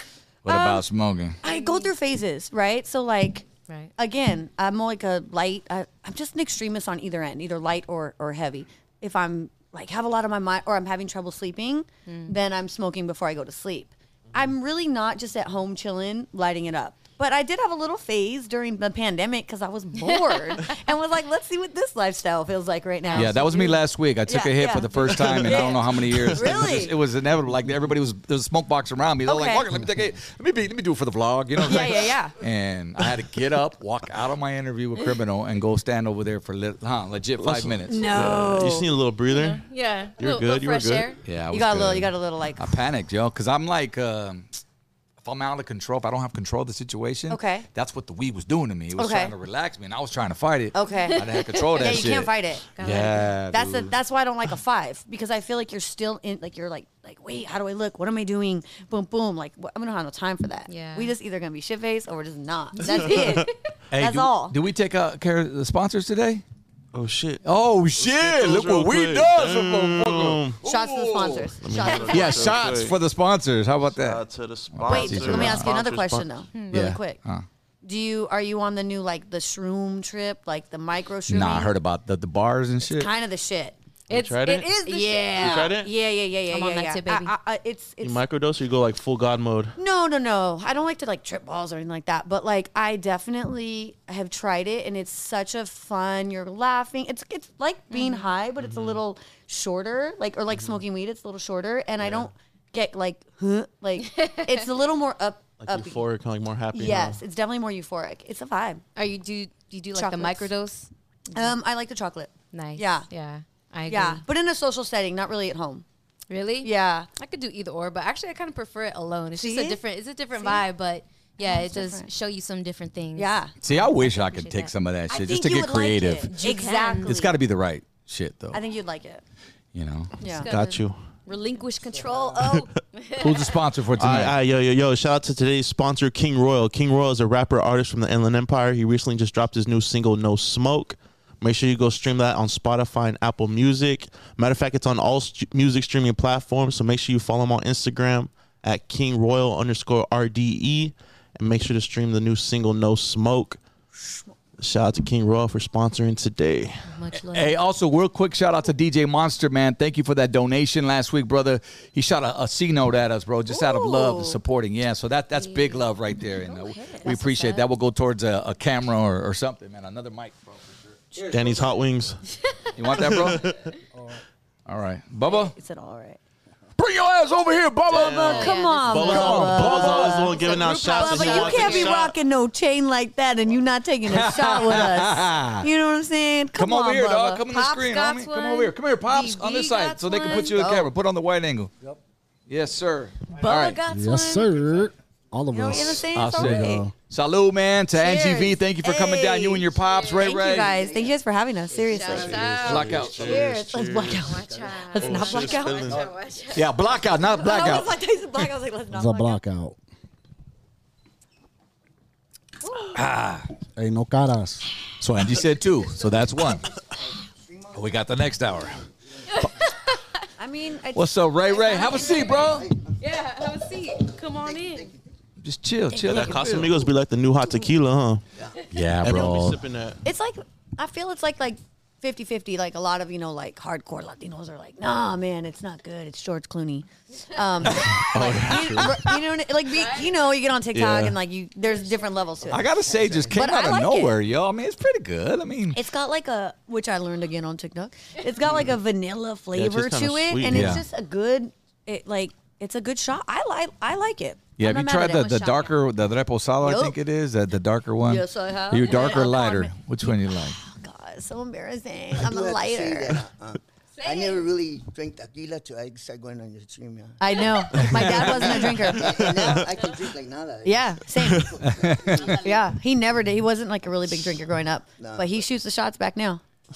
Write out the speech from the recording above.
What about smoking? I go through phases, right? So like, Right. again, I'm like a light. I, I'm just an extremist on either end, either light or or heavy. If I'm like have a lot on my mind or I'm having trouble sleeping, then I'm smoking before I go to sleep. I'm really not just at home chilling, lighting it up. But I did have a little phase during the pandemic because I was bored and was like, let's see what this lifestyle feels like right now. Yeah, that was me last week. I took Yeah, a hit yeah. for the first time in I don't know how many years. It was, Really? just- it was inevitable. Like everybody was there was a smoke box around me. They were like, Okay. "Walker, let me take it. Let me be, let me do it for the vlog." You know what I'm Yeah, saying? yeah, yeah. And I had to get up, walk out of my interview with Criminal, and go stand over there for lit, huh, legit five minutes. No. You just need a little breather. You Yeah. were Little- little good, you were fresh good. air. Yeah, I you was got a little, good. you got a little like, I panicked, yo, because I'm like, um, if I'm out of control, if I don't have control of the situation, Okay. that's what the weed was doing to me. It was Okay. trying to relax me, and I was trying to fight it. Okay. I didn't have control of that yeah, you shit. can't fight it. Yeah, That's the, Mm. dude. that's why I don't like a five because I feel like you're still in like you're like like wait how do I look what am I doing boom boom like wh- I'm gonna have no time for that Yeah. we just either gonna be shit faced or we're just not that's it Hey, that's do, all Do we take uh, care of the sponsors today? Oh shit. Oh shit! those Look what real we quick. done, some Damn. motherfucker. shots to the Ooh. sponsors shots to the Yeah, sponsors. shots quick. for the sponsors. How about that? Uh, to the wait sponsor. let me ask you another Sponsor, question sponsor. though Hmm. really Yeah. quick Uh. do you are you on the new like the shroom trip like the micro shroom Nah, I heard about the, the bars and shit. kind of the shit It's tried it it? is the yeah You tried it? yeah yeah yeah yeah I'm yeah, on that yeah. tip, baby. I, I, I, it's You it's microdose or you go like full god mode? No, no, no. I don't like to like trip balls or anything like that. But like, I definitely have tried it, and it's such a fun. You're laughing. It's it's like being high, but it's a little shorter. Like or like smoking weed, it's a little shorter, and I don't get like huh, like it's a little more up Like up. euphoric, kind of like more happy. you know? Yes, it's definitely more euphoric. It's a vibe. Are you do you do like the microdose? Chocolates. Um, I like the chocolate. Nice. Yeah. Yeah. I agree. Yeah, but in a social setting, not really at home. Really? Yeah. I could do either or, but actually, I kind of prefer it alone. It's just See? a different. It's a different See? vibe, but yeah, it does different. show you some different things. Yeah. See, I wish I could Appreciate take that. some of that I shit just think to you get would like it. creative. You exactly. can. It's got to be the right shit, though. I think you'd like it. you know. Yeah. Good. Got you. Relinquish control. Oh, Who's the sponsor for All tonight? right, all right, yo, yo, yo. Shout out to today's sponsor, King Royal. King Royal is a rapper artist from the Inland Empire. He recently just dropped his new single, No Smoke. Make sure you go stream that on Spotify and Apple Music. Matter of fact, it's on all st- music streaming platforms. So make sure you follow him on Instagram at King Royal underscore RDE. And make sure to stream the new single, No Smoke. Shout out to King Royal for sponsoring today. much love. Hey, also, real quick shout out to DJ Monster, man. Thank you for that donation last week, brother. He shot a, a C note at us, bro, just out of love and Ooh. supporting. Yeah, so that that's big love right there. And uh, we what's appreciate up. that. We'll go towards a, a camera or, or something, man. Another mic, bro. Danny's Hot Wings. You want that, bro? All right. Bubba, It's at all right. bring your ass over here, Bubba. man. Come on, Bubba's, Bubba. always- Bubba's always the one It's a giving out group shots. effort. and he Bubba, Bubba, you wants to can't be shout. rocking no chain like that and you not taking a shot with us. You know what I'm saying? Come, Come over on, here, Bubba. dog. Come on the Pops screen, got homie. one. Come over here. Come here, Pops, on this DB side got so they can one. put you in the Go. camera. Put on the wide angle. Yep. Yes, sir. All right. got Yes, sir. All of You know what I'm us. saying? I'll It's say it. all right. Salud, man, to Cheers. NGV. Thank you for coming down. You and your pops, Ray Thank Ray. you guys. Thank you guys for having us. Seriously. Shout out. Blackout. Cheers. Let's black out. Watch out. Let's not black out. Feeling- Watch out. Yeah, blackout, not I was blackout. like, Tyson Black. I was like, let's not It's a black out. block out. Ah. Hey, no caras. So Angie said two, so that's one. We got the next hour. I mean, I What's up, Ray Ray? Have a seat, bro. Yeah, have a seat. Come on in. Just chill, chill. That Casamigos be like the new hot tequila, huh? Yeah, Everyone be bro. sipping that. it's like I feel it's like like 50-50 like a lot of you know like hardcore Latinos are like nah man it's not good it's George Clooney um like, you, you know what I- like be, you know you get on TikTok Oh, Yeah. and like you there's different levels to it I gotta say, it just came But I out of like it. nowhere, yo. I mean, it's pretty good. I mean, it's got like a which I learned again on TikTok it's got like a Mm. vanilla flavor kinda to it sweet. and Yeah. it's just a good it like it's a good shot I like I like it yeah. I'm Have you not mad tried at the, it. Oh the shot, darker, the reposado? I Yup. think it is uh, the darker one. Yes, I have. Are you darker or I'm lighter? on it. Which one you like? oh god it's so embarrassing I'm do a have to say lighter that, uh, I never really drank tequila till I started going on your stream. Yeah. I know my dad wasn't a drinker And now I can drink like nada. Yeah, same. yeah, he never did. He wasn't like a really big drinker growing up, No. but he shoots the shots back now.